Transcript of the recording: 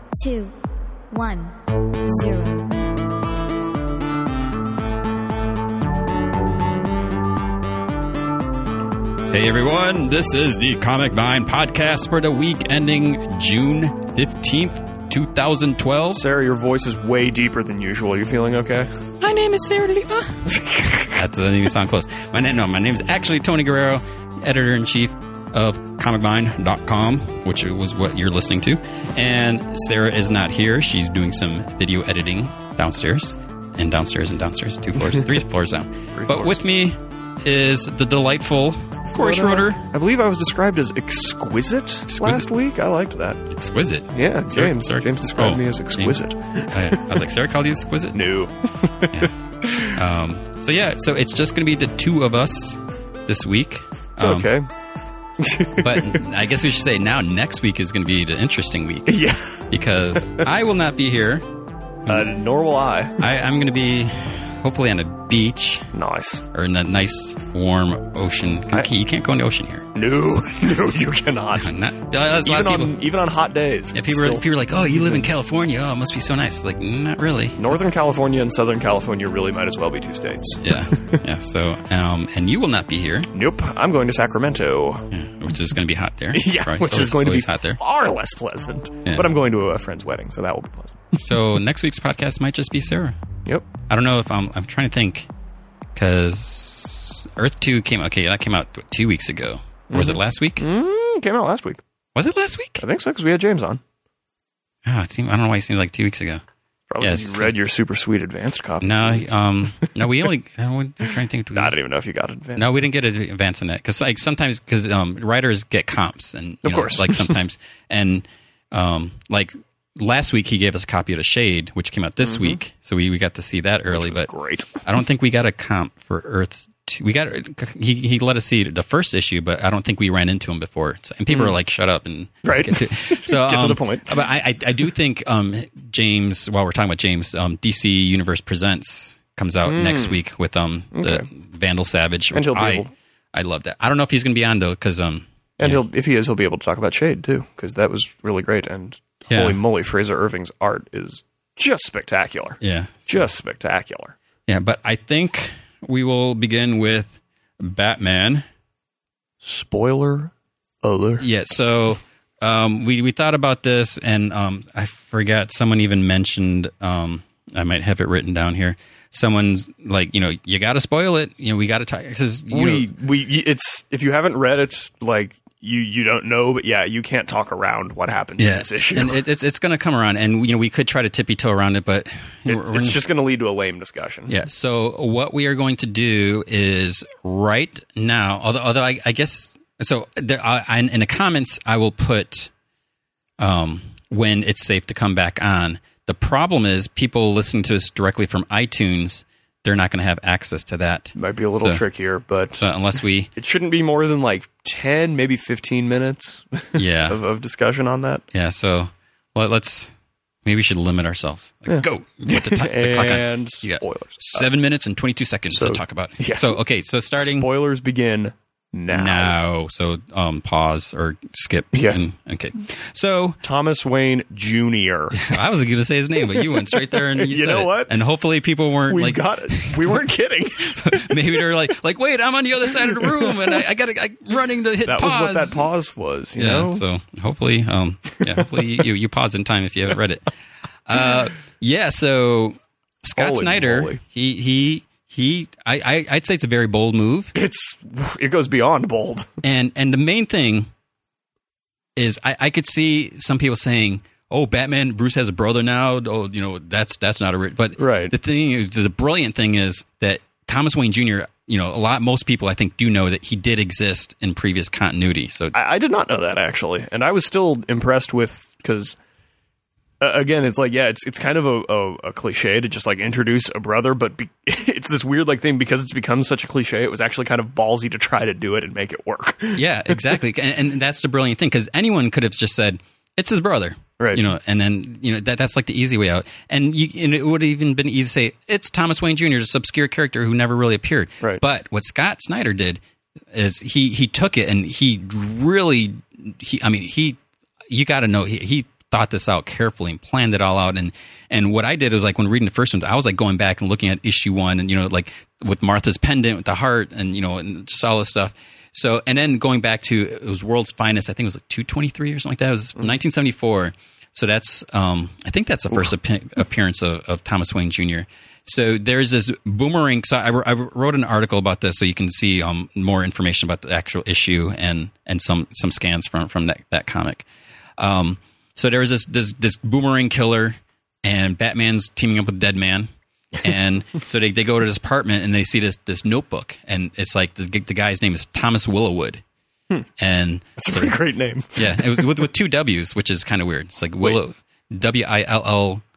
two, one, zero. Hey everyone, this is the Comic Vine podcast for the week ending June 15th, 2012. Sarah, your voice is way deeper than usual. Are you feeling okay? My name is Sarah Lima. That's doesn't even sound close. My name, no, my name is actually Tony Guerrero, editor in chief of comicvine.com, which was what you're listening to. And Sarah is not here. She's doing some video editing downstairs and downstairs and downstairs, two floors, three floors down. but floors. with me is the delightful Corey Schroeder. I believe I was described as uh, exquisite, last week. I liked that. Exquisite. Yeah, Sarah- James. Sarah- James described oh, me as exquisite. I, I was like, Sarah called you exquisite? No. Um, so yeah, so it's just going to be the two of us this week. It's Um, okay. but I guess we should say now next week is going to be the interesting week Yeah. because I will not be here. Uh, normal eye. I, I'm going to be hopefully on a beach Nice. or in a nice warm ocean because you can't go in the ocean here. No, no, you cannot. I'm not, uh, there's a lot Even of people. on, even on hot days. if it's people, are, still- if people are like, "Oh, you live in California. Oh, it must be so nice." It's like, not really. Northern California and Southern California really might as well be two states. Yeah, yeah. So, um, and you will not be here, Nope. I'm going to Sacramento. yeah, which is going to be hot there. Yeah, Probably. which It's is going to be always hot there. far less pleasant. Yeah. But I'm going to a friend's wedding, so that will be pleasant. So next week's podcast might just be Sarah. Yep. I don't know if I'm. I'm trying to think because Earth Two came. Okay, that came out what, two weeks ago. Or Mm-hmm. Was it last week? Mm, came out last week. Was it last week? I think so because we had James on. Oh, it seemed, I don't know why it seems like two weeks ago. Probably Yeah, 'cause it's- you read your super sweet advanced copy. No, um, no, we only. I don't, I'm trying to think. I don't even know if you got advanced. No, we didn't get an advance in that because like sometimes because um, writers get comps and you Of know, course. like sometimes and um, like last week he gave us a copy of the Shade, which came out this week, so we, we got to see that early. It Mm-hmm. But was great. I don't think we got a comp for Earth. Two. We got he he let us see the first issue, but I don't think we ran into him before. So- And people are like, "Shut up!" and Hmm. Right. Get to, so Get to the um, point. But I I, I do think um, James. While we're talking about James, um, DC Universe Presents comes out next week with um the Vandal Savage. Hmm. And he'll be I, able- I love that. I don't know if he's going to be on though, because um And he'll, if he is, he'll be able to talk about Shade too, because that was really great. And Yeah. holy moly, Fraser Irving's art is just spectacular. yeah Just spectacular. yeah. But I think we will begin with Batman. Spoiler alert. Yeah, so um, we we thought about this, and um, I forgot someone even mentioned. Um, I might have it written down here. Someone's like, you know, you got to spoil it. You know, we got to talk because you know, We we y- it's if you haven't read it, like you you don't know, but yeah, you can't talk around what happens in this issue. and it, it's it's going to come around, and you know, we could try to tippy toe around it, but It- we're- it's just going to lead to a lame discussion. Yeah. So what we are going to do is right now, although although I, I guess so. There, I, I, in the comments, I will put um, when it's safe to come back on. The problem is people listening to this directly from iTunes, they're not going to have access to that. might be a little So- trickier, but So unless we, it shouldn't be more than like ten, maybe fifteen minutes yeah, of, of discussion on that. yeah. So well, let's maybe we should limit ourselves. Like, Go put the, ti- the clock on. and You got spoilers. Seven minutes and twenty two seconds so- to talk about. yeah. So okay, so starting Spoilers begin now. now. So um, pause or skip. Yeah. And- okay. So Thomas Wayne Jr. I was going to say his name, but you went straight there and you, You said know it. what? And hopefully people weren't We like, got it. We weren't kidding. maybe they're like, like, wait, I'm on the other side of the room and I, I got to running to hit That was pause. what that pause was. You yeah. know. So hopefully, um, yeah, hopefully you, you, you pause in time if you haven't read it. Uh, yeah. So Scott Holy Snyder, moly. he, he, he, I, I, I'd say it's a very bold move. it's it goes beyond bold. and and the main thing is I, I could see some people saying oh batman bruce has a brother now oh you know that's that's not a ri-" but Right. the thing is the brilliant thing is that thomas wayne jr you know a lot most people i think do know that he did exist in previous continuity so I, I did not know that actually, and I was still impressed with because. Uh, again, it's like yeah, it's it's kind of a, a, a cliche to just like introduce a brother, but be, it's this weird like thing because it's become such a cliche. It was actually kind of ballsy to try to do it and make it work. yeah exactly and, and that's the brilliant thing because anyone could have just said it's his brother Right. you know and then you know that that's like the easy way out and you and it would have even been easy to say it's thomas wayne jr this obscure character who never really appeared Right. but what scott snyder did is he he took it and he really he I mean he you got to know he, he thought this out carefully and planned it all out and and what I did was like when reading the first ones I was like going back and looking at issue one and you know like with Martha's pendant with the heart and you know and just all this stuff so and then going back to it was world's finest I think it was like 223 or something like that it was from 1974 so that's um I think that's the first ap- appearance of, of Thomas Wayne Jr. So there's this boomerang. So I, wr- I wrote an article about this, so you can see um, more information about the actual issue and and some some scans from from that that comic. Um, so there was this this this boomerang killer, and Batman's teaming up with Dead Man, and so they they go to this apartment and they see this this notebook, and it's like the the guy's name is Thomas Willowood, and It's a pretty great name. yeah, it was with with two W's, which is kind of weird. It's like Willow W I L L.